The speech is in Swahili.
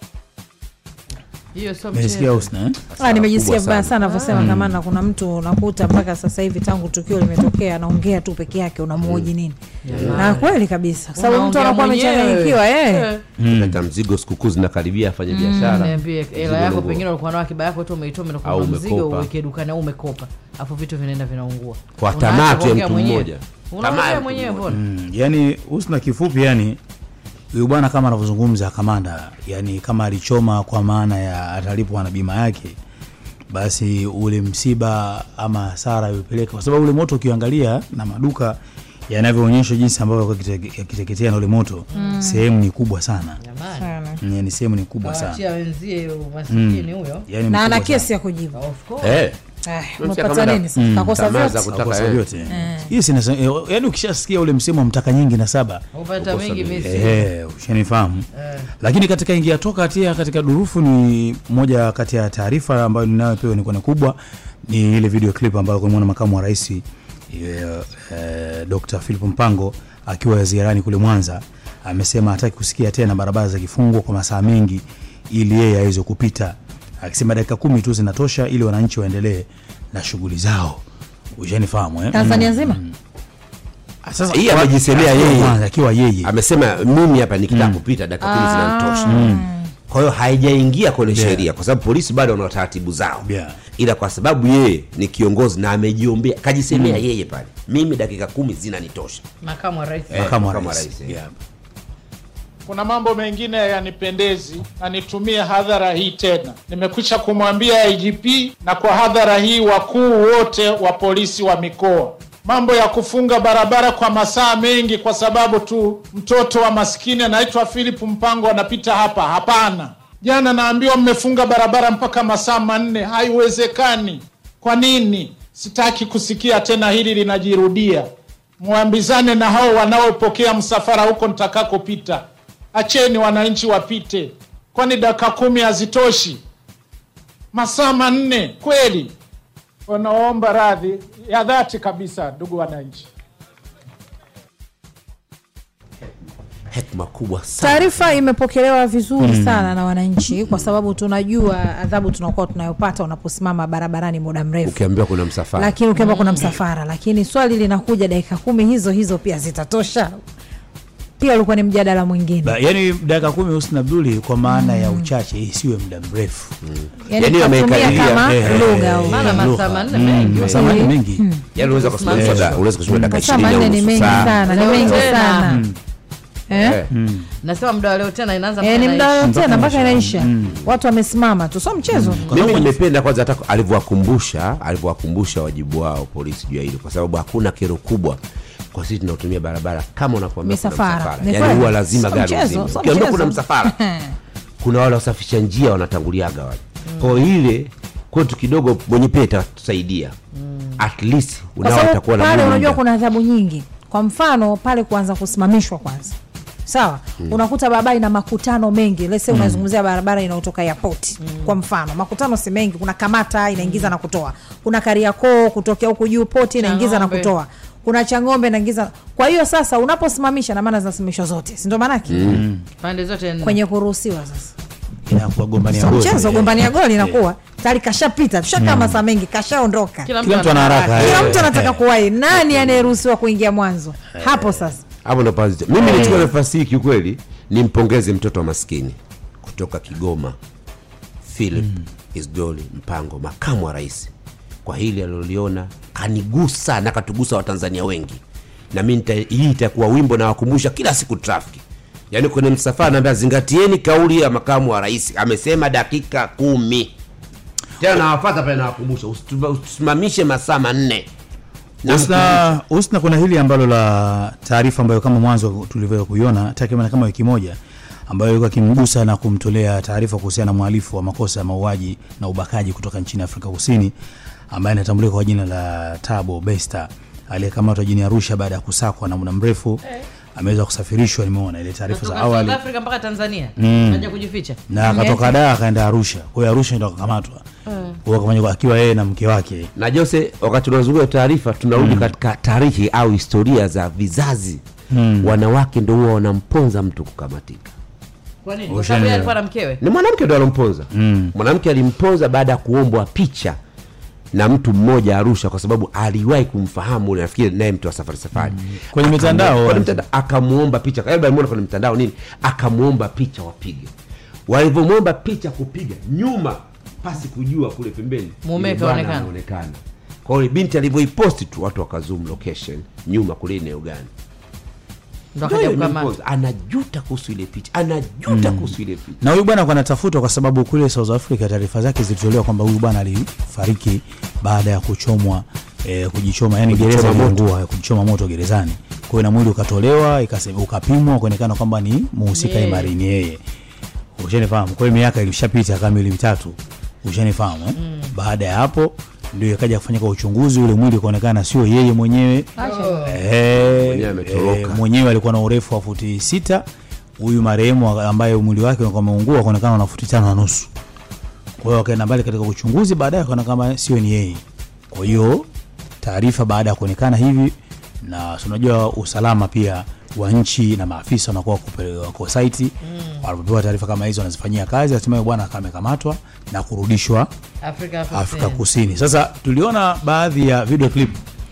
hiyo sio Umesikia mchezo. Husna, eh? Mm. Ah, nimejisikia kubwa vibaya sana anavyosema Mm. kama na kuna mtu unakuta mpaka sasa hivi tangu tukio limetokea anaongea tu peke yake Mm. unamuoji nini na kweli kabisa kwa sababu mtu Unaongea anakuwa mwenyewe. amechanganyikiwa eh. Eh, kuleta mzigo sikukuu zinakaribia afanye Hmm, biashara niambie Mzigo hela yako unaungua. pengine ulikuwa nao kibaya yako tu umeitoa Au umekopa mzigo umekopa. uweke dukani au umekopa afu vitu vinaenda vinaungua Kwa Unaacha tamaa tu ya kuongea mtu mwenyewe. mmoja. Tamaa ya unaongea mtu mwenyewe mmoja. mbona Mm, yani Husna, kifupi yani huyu bwana kama anavyozungumza kamanda, yani kama alichoma kwa maana ya atalipwa na bima yake, basi ule msiba ama hasara yupeleka, kwa sababu ule moto ukiangalia na maduka yanavyoonyesha jinsi ambavyo yalikuwa yakite- yakiteketea na ule moto Mm. sehemu ni kubwa sana, Jamani, yani sehemu ni kubwa sana, waachia wenzie Mm. masikini huyo Yaani, yani na ana mkubwa sana. kesi ya kujibu of course Eh, Ay, Msia umepata kamanda. nini Mm, sasa? kakosa tamaa vyote za Kosa kutaka eh. vyote hii sina yani, eh, yaani ukishasikia ule msemo wa mtaka nyingi na saba upata mingi misi Eh, ushanifahamu Eh. lakini katika ingia toka hatia katika durufu ni moja kati ya taarifa ambayo ninayopewa ni kwenye kubwa ni ile video clip ambayo kumwona makamu wa rais eh, Dr. Philip Mpango akiwa ziarani kule Mwanza amesema hataki kusikia tena barabara za kifungwa kwa masaa mengi ili yeye aweze kupita akisema dakika kumi tu zinatosha ili wananchi waendelee na shughuli zao Mm. ushanifahamu eh? tanzania nzima Sasa Hii amejisemea yeye. Mwanza, akiwa yeye Hmm. amesema mimi hapa nikitaka kupita dakika kumi Ah. zinanitosha kwa hiyo haijaingia kwenye sheria kwa sababu polisi bado wana taratibu zao Yeah. ila kwa sababu yeye ni kiongozi na amejiombea kajisemea Hmm. yeye pale mimi dakika kumi zinanitosha makamu wa rais Eh, makamu wa makamu wa rais rais, eh. yeah. kuna mambo mengine yanipendezi na nitumie hadhara hii tena. Nimekwisha kumwambia IGP na kwa hadhara hii wakuu wote wa polisi wa mikoa, mambo ya kufunga barabara kwa masaa mengi kwa sababu tu mtoto wa maskini anaitwa Philip Mpango anapita hapa, hapana. Jana naambiwa mmefunga barabara mpaka masaa manne, haiwezekani. Kwa nini? Sitaki kusikia tena hili linajirudia. Mwambizane na hao wanaopokea msafara huko nitakakopita. Acheni wananchi wapite, kwani dakika kumi hazitoshi, masaa manne kweli. Wanaomba radhi ya dhati kabisa, ndugu wananchi. hekma kubwa sana Mm. taarifa imepokelewa vizuri sana na wananchi kwa sababu tunajua adhabu tunakuwa tunayopata unaposimama barabarani muda mrefu ukiambiwa kuna msafara lakini ukiamba kuna msafara lakini swali linakuja dakika kumi hizo hizo pia zitatosha pia ulikuwa ni mjadala mwingine Ba, yani dakika kumi Husna Abduli kwa maana ya uchache isiwe muda mrefu yani yani tunatumia wameikalia, kama eh, lugha eh, huko. maana lugha. masaa manne mengi masaa Mm. manne mengi yani Hmm. Yaani unaweza kusimama Masaa da- unaweza kusimama dakika masaa ishirini manne au Hmm. ni nusu mengi saa sana ni mengi Tena. sana Hmm. Eh? Eh, nasema muda wa leo tena inaanza Eh, ni mpaka muda na- wote na mpaka inaisha. inaisha Mm. watu wamesimama tu sio mchezo mimi nimependa kwanza hata alivyowakumbusha alivyowakumbusha wajibu wao polisi juu ya hilo kwa sababu hakuna kero kubwa kwa sisi tunaotumia barabara kama unapoambia kuna Misafara. msafara Ni yani kweli. huwa lazima Sio gari mchezo, uzime sio ukiambia kuna mchezo. msafara kuna wale wasafisha njia wanatanguliaga wale kwao ile kwetu kidogo mwenye pia itatusaidia at least Mm. kwa unao sababu utakuwa na pale muda. unajua kuna adhabu nyingi kwa mfano pale kuanza kusimamishwa kwanza sawa unakuta barabara ina makutano mengi lese mm. unazungumzia barabara inayotoka airport mm. kwa mfano makutano si mengi kuna kamata Mm. inaingiza na kutoa kuna kariakoo kutokea huku juu poti inaingiza na Chang'ombe. kutoa kuna changombe inaingiza kwa hiyo sasa unaposimamisha na maana zinasimamishwa zote si ndo maanake mm. pande zote nne. kwenye kuruhusiwa sasa inakuwa gombani ya So goli. mchezo Eh, gombania goli inakuwa tayari kashapita tushakaa masaa mengi kashaondoka Mm. kila mtu ana haraka eh. Eh. kila mtu anataka kuwahi nani anayeruhusiwa kuingia mwanzo hapo sasa hapo ndo pazito mimi nichukua nafasi hii kiukweli nimpongeze mtoto wa maskini kutoka kigoma philip mm. isdoli mpango makamu wa rais kwa hili aliloliona kanigusa na katugusa watanzania wengi na mi nita- hii itakuwa wimbo na wakumbusha kila siku trafiki yaani kwenye msafara naambia zingatieni kauli ya makamu wa rais amesema dakika kumi tena nawafata pale nawakumbusha usitu- usisimamishe masaa manne Na Husna, Husna kuna hili ambalo la taarifa ambayo kama mwanzo tulivyo kuiona takriban kama wiki moja ambayo alikuwa akimgusa na kumtolea taarifa kuhusiana na mhalifu wa makosa ya mauaji na ubakaji kutoka nchini Afrika Kusini ambaye anatambulika kwa jina la Tabo Besta aliyekamatwa jini Arusha baada ya kusakwa na muda mrefu ameweza kusafirishwa, nimeona ile taarifa za Kutoka awali South Africa mpaka Tanzania Mm. kaja kujificha. na akatoka Dar akaenda Arusha. Kwa hiyo Arusha ndo akakamatwa Mm. Huwa akafanya kwa- akiwa yeye na mke wake Mm. na Jose, wakati tunazungumza taarifa tunarudi katika tarihi au historia za vizazi Mm. wanawake ndo huwa wanamponza mtu kukamatika Kwa nini? Kwa Ocean sababu Eleven. yeye alikuwa na mkewe. ni mwanamke ndo alomponza Mm. mwanamke alimponza baada ya kuombwa picha na mtu mmoja Arusha kwa sababu aliwahi kumfahamu ule nafikiri naye mtu wa safari safari Mm. kwenye Akamu- mitandao kwenye wale. mitandao, akamuomba picha labda alimuona kwenye mtandao nini akamuomba picha wapige walivyomwomba picha kupiga nyuma pasi kujua kule pembeni Mume yule bwana kaonekana. anaonekana kwa hiyo binti alivyoiposti tu watu wakazoom location nyuma kule eneo gani Ndo akaja kukamata. anajuta kuhusu ile picha anajuta Mm. kuhusu ile picha na huyu bwana alikuwa anatafutwa kwa sababu kule South Africa taarifa zake zilitolewa kwamba huyu bwana alifariki baada ya kuchomwa eh, kujichoma yani gereza iliungua kujichoma moto gerezani. Kwa hiyo na mwili ukatolewa ikasema ukapimwa kuonekana kwamba ni mhusika Yeye. imari ni yeye. Ushanifahamu? Kwa hiyo miaka ilishapita kama miwili mitatu. Ushanifahamu? eh? Baada ya hapo ndio ikaja kufanyika uchunguzi, ule mwili ukaonekana sio yeye mwenyewe. Ah. Eh, Mwenyewe ametoroka. eh, mwenyewe alikuwa na urefu wa futi sita huyu marehemu wa- ambaye mwili wake ulikuwa umeungua akaonekana na futi tano na nusu kwa hiyo wakaenda mbali katika uchunguzi baadaye akaona kama sio ni yeye kwa hiyo taarifa baada ya kuonekana hivi na si unajua usalama pia wa nchi na maafisa wanakuwa kupe- wako saiti wanapopewa taarifa kama hizo wanazifanyia kazi hatimaye bwana akawa amekamatwa na kurudishwa Afrika Kusini. Afrika Kusini. Sasa tuliona baadhi ya video clip